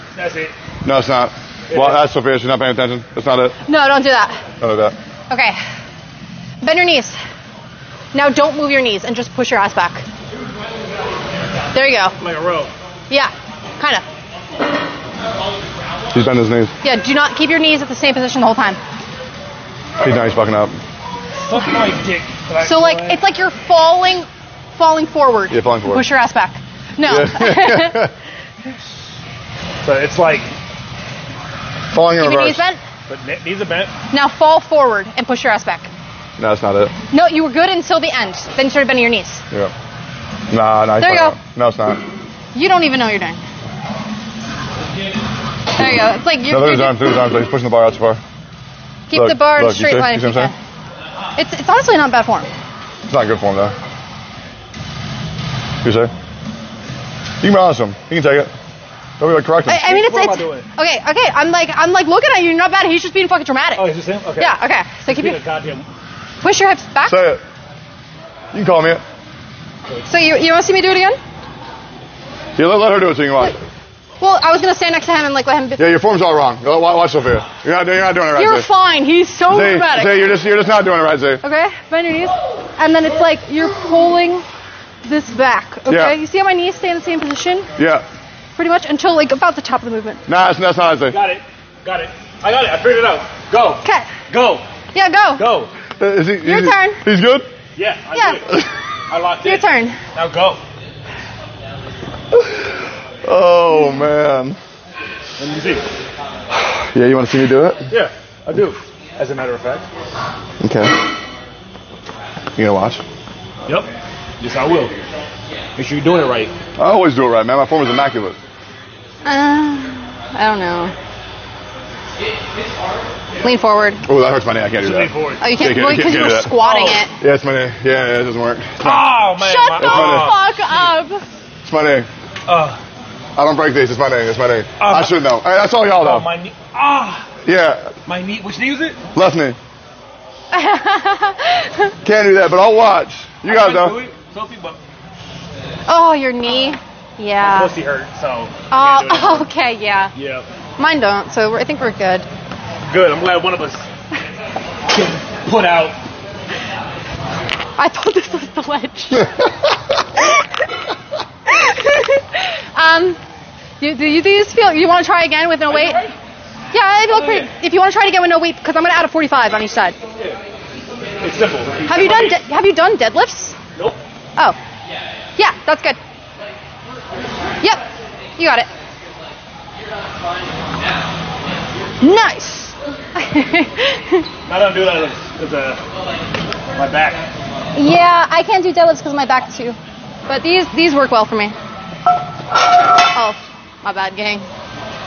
That's it. No, it's not. Well, that's Sophia. She's not paying attention. That's not it. No, don't do that. Don't do that. Okay. Bend your knees. Now don't move your knees and just push your ass back. There you go. Like a row. Yeah, kind of. He's bent his knees. Yeah, do not keep your knees at the same position the whole time. He's now he's fucking up. Fuck my dick. So like it's like you're falling falling forward. Yeah, falling forward. Push your ass back. No. Yeah. So it's like, Falling in Keep your knees bent. but knees are bent. Now fall forward and push your ass back. No, that's not it. No, you were good until the end. Then you started bending your knees. Yeah. Nah, nah. There you go. up. No, it's not. You don't even know what you're doing. There you go. It's like you're, No, there's his you're- arm. Through his arm. So he's pushing the bar out too far. keep Look, the bar in look, straight line you if see you what I'm can. It's it's honestly not bad form. It's not good form though. You say? You can be honest with him. He can take it. Don't be like correct him. I, I mean, it's, What am I it's doing? okay. Okay, I'm like I'm like looking at you. You're not bad. He's just being fucking dramatic. Oh, is this him? Okay. Yeah. Okay. So keep Being your a goddamn. push your hips back. Say it. You can call me it. So you you want to see me do it again? Yeah, let, let her do it so you can watch. Well, I was gonna stand next to him and like let him. Yeah, your form's all wrong. Wa- wa- Watch Sophia. You're not, you're not doing it right, You're Zay. fine. He's so Zay, dramatic. Zay, you're just, you're just not doing it right, Zay. Okay, bend your knees, and then it's like you're pulling this back. Okay, Yeah. you see how my knees stay in the same position, Yeah. Pretty much until like about the top of the movement. Nah, that's, that's not it, Zay. Got it. Got it. I got it. I figured it out. Go. Okay. Go. Yeah, go. Go. Uh, Is he, Your is he- turn. He's good? Yeah. I Yeah. did. I locked Your in. turn. Now go. Oh, man. Let me see. Yeah, you want to see me do it? Yeah, I do. As a matter of fact. Okay. You gonna watch? Yep. Yes, I will. Make sure you're doing it right. I always do it right, man. My form is immaculate. Uh, I don't know. Lean forward. Oh, that hurts my knee. I can't do Lean that. forward. Oh, you can't Yeah, well, can't- because you can't were squatting Oh. it. Yeah, it's my knee. Yeah, yeah, it doesn't work. Oh man. Shut my, the oh, fuck up. It's my knee. uh, I don't break these. It's my knee. It's my knee. Uh, I should know. Hey, that's all y'all oh know. my knee. Ah, Yeah, my knee. Which knee is it? left knee. Can't do that, but I'll watch. You I guys tried to know. do it, Sophie, but oh, your knee. Yeah. pussy hurt, so. I can't Oh, it. okay, yeah. Yeah. Mine don't, so I think we're good. Good. I'm glad one of us can put out. I thought this was the ledge. um, do, do you do you feel you want to try again with no weight? Yeah, I feel Oh, pretty. yeah. If you want to try it again with no weight, because I'm gonna add a 45 on each side. It's simple. Have you done de- Have you done deadlifts? Nope. Oh, Yeah. yeah, that's good. Yep, you got it. Nice. I don't do that because uh, my back. yeah, I can't do deadlifts because my back too, but these these work well for me. Oh, my bad, gang.